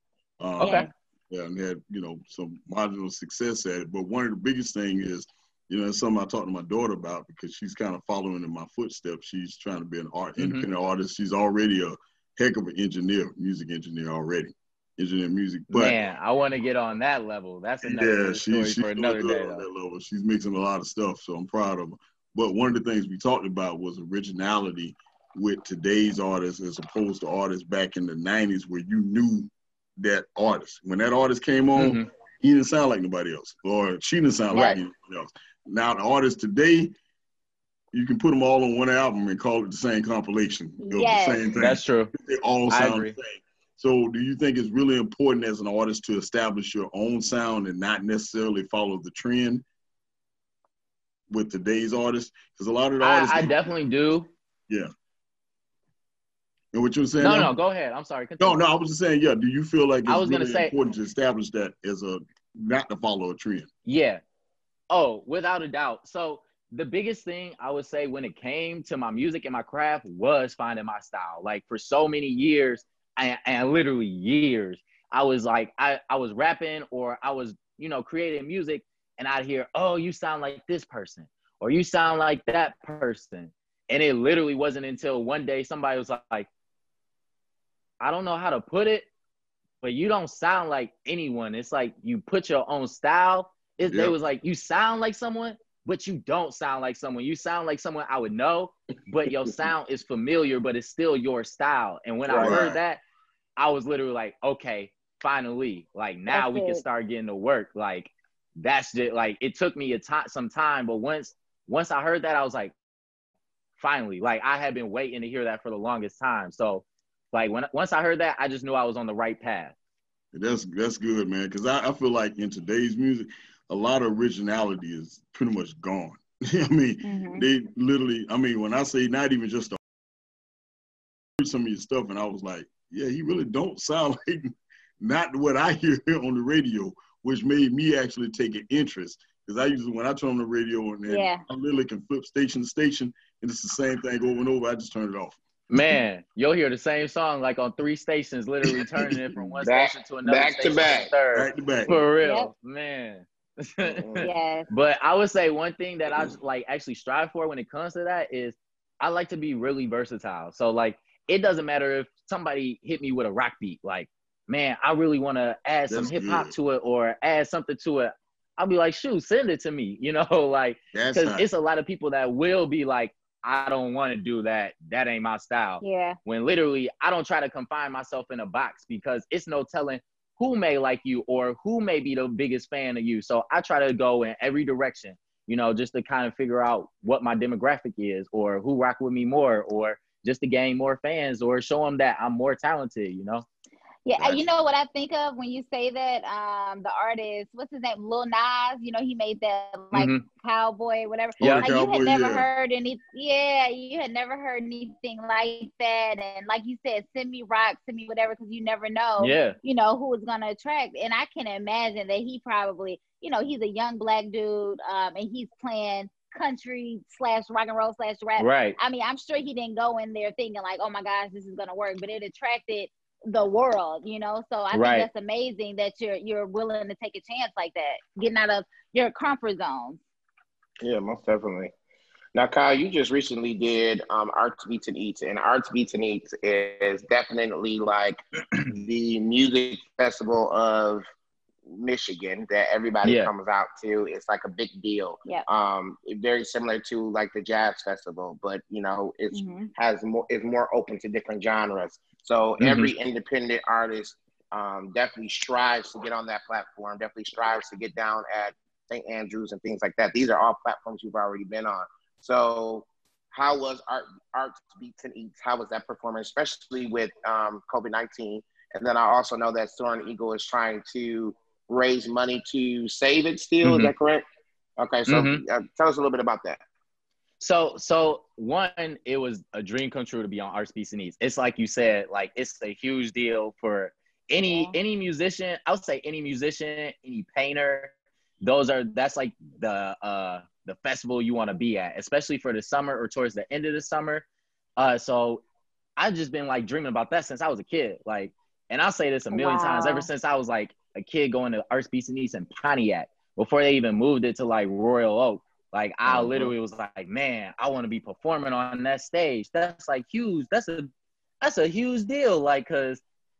Um, Okay. Yeah, and had you know some marginal success at it. But one of the biggest thing is, you know, it's something I talked to my daughter about because she's kind of following in my footsteps. She's trying to be an art Mhm. independent artist. She's already a heck of an engineer, music engineer already, engineer music. But Man, I want to get on that level. That's another yeah, story she, she's for another day. on that level. She's mixing a lot of stuff, so I'm proud of her. But one of the things we talked about was originality with today's artists as opposed to artists back in the '90s, where you knew that artist. When that artist came on, Mhm. he didn't sound like nobody else, or she didn't sound like Right. anybody else. Now the artists today, you can put them all on one album and call it the same compilation Yes. the same thing. That's true. They all sound the same. So, do you think it's really important as an artist to establish your own sound and not necessarily follow the trend with today's artists? Because a lot of the artists, I definitely do. And what you were saying? No, now? no, go ahead. I'm sorry. no, Continue. no. I was just saying, yeah. Do you feel like it's I was gonna say- important to establish that as a not to follow a trend? Yeah. Oh, without a doubt. So the biggest thing I would say when it came to my music and my craft was finding my style. Like for so many years, and, and literally years, I was like, I, I was rapping or I was, you know, creating music and I'd hear, oh, you sound like this person or you sound like that person. And it literally wasn't until one day somebody was like, I don't know how to put it, but you don't sound like anyone. It's like you put your own style. It, Yep. They was like, you sound like someone, but you don't sound like someone. You sound like someone I would know, but your sound is familiar, but it's still your style. And when I heard that, I was literally like, okay, finally, like now That's we can start getting to work. Like that's just like it took me a time, some time, but once once I heard that, I was like, finally, like I had been waiting to hear that for the longest time. So, like when once I heard that, I just knew I was on the right path. That's that's good, man. Because I, I feel like in today's music, a lot of originality is pretty much gone. I mean, Mhm. they literally. I mean, when I say not even just a, heard some of your stuff, and I was like, yeah, he really don't sound like not what I hear on the radio, which made me actually take an interest. Because I usually when I turn on the radio and, and Yeah. I literally can flip station to station, and it's the same thing over and over. I just turn it off. Man, you'll hear the same song like on three stations, literally turning it from one Back- station to another back to station back. third. Back to back. For real, Yep. man. Mm-hmm. yes. But I would say one thing that I mm-hmm. like actually strive for when it comes to that is I like to be really versatile. So like it doesn't matter if somebody hit me with a rock beat, like, man, I really want to add some hip hop to it or add something to it. I'll be like, shoot, send it to me, you know, like because it's a lot of people that will be like, I don't want to do that. That ain't my style. Yeah. When literally I don't try to confine myself in a box because it's no telling who may like you or who may be the biggest fan of you. So I try to go in every direction, you know, just to kind of figure out what my demographic is or who rock with me more or just to gain more fans or show them that I'm more talented, you know? Yeah, gotcha. you know what I think of when you say that. Um, the artist, what's his name, Lil Nas. You know, he made that like mm-hmm. cowboy, whatever. Yeah, like, cowboy, you had never yeah. heard any. Yeah, you had never heard anything like that. And like you said, send me rock, send me whatever, because you never know. Yeah. You know who is gonna attract, and I can imagine that he probably, you know, he's a young black dude, um, and he's playing country slash rock and roll slash rap. Right. I mean, I'm sure he didn't go in there thinking like, oh my gosh, this is gonna work, but it attracted the world, you know. So I right. think that's amazing that you're you're willing to take a chance like that, getting out of your comfort zone. Yeah, most definitely. Now, Kyle, you just recently did um, Arts Beats and Eats, and Arts Beats and Eats is definitely like the music festival of Michigan that everybody Yeah. comes out to. It's like a big deal. Yeah. Um, very similar to like the jazz festival, but you know, it's Mhm. has more is more open to different genres. So Mhm. every independent artist um, definitely strives to get on that platform. Definitely strives to get down at St. Andrews and things like that. These are all platforms you've already been on. So, how was art arts beats and eats? How was that performance, especially with um, COVID nineteen? And then I also know that Soaring Eagle is trying to raise money to save it. Still, Mhm. is that correct? Okay, so Mhm. uh, tell us a little bit about that. So, so one, it was a dream come true to be on Arts Beats and Eats. It's like you said, like it's a huge deal for any Yeah. any musician. I would say any musician, any painter. Those are that's like the uh the festival you want to be at, especially for the summer or towards the end of the summer. Uh, so I've just been like dreaming about that since I was a kid. Like, and I'll say this a million times ever since I was like a kid going to Arts Beats and Eats in Pontiac before they even moved it to like Royal Oak. Like I Mhm. literally was like, man, I want to be performing on that stage. That's like huge. That's a that's a huge deal. Like, cause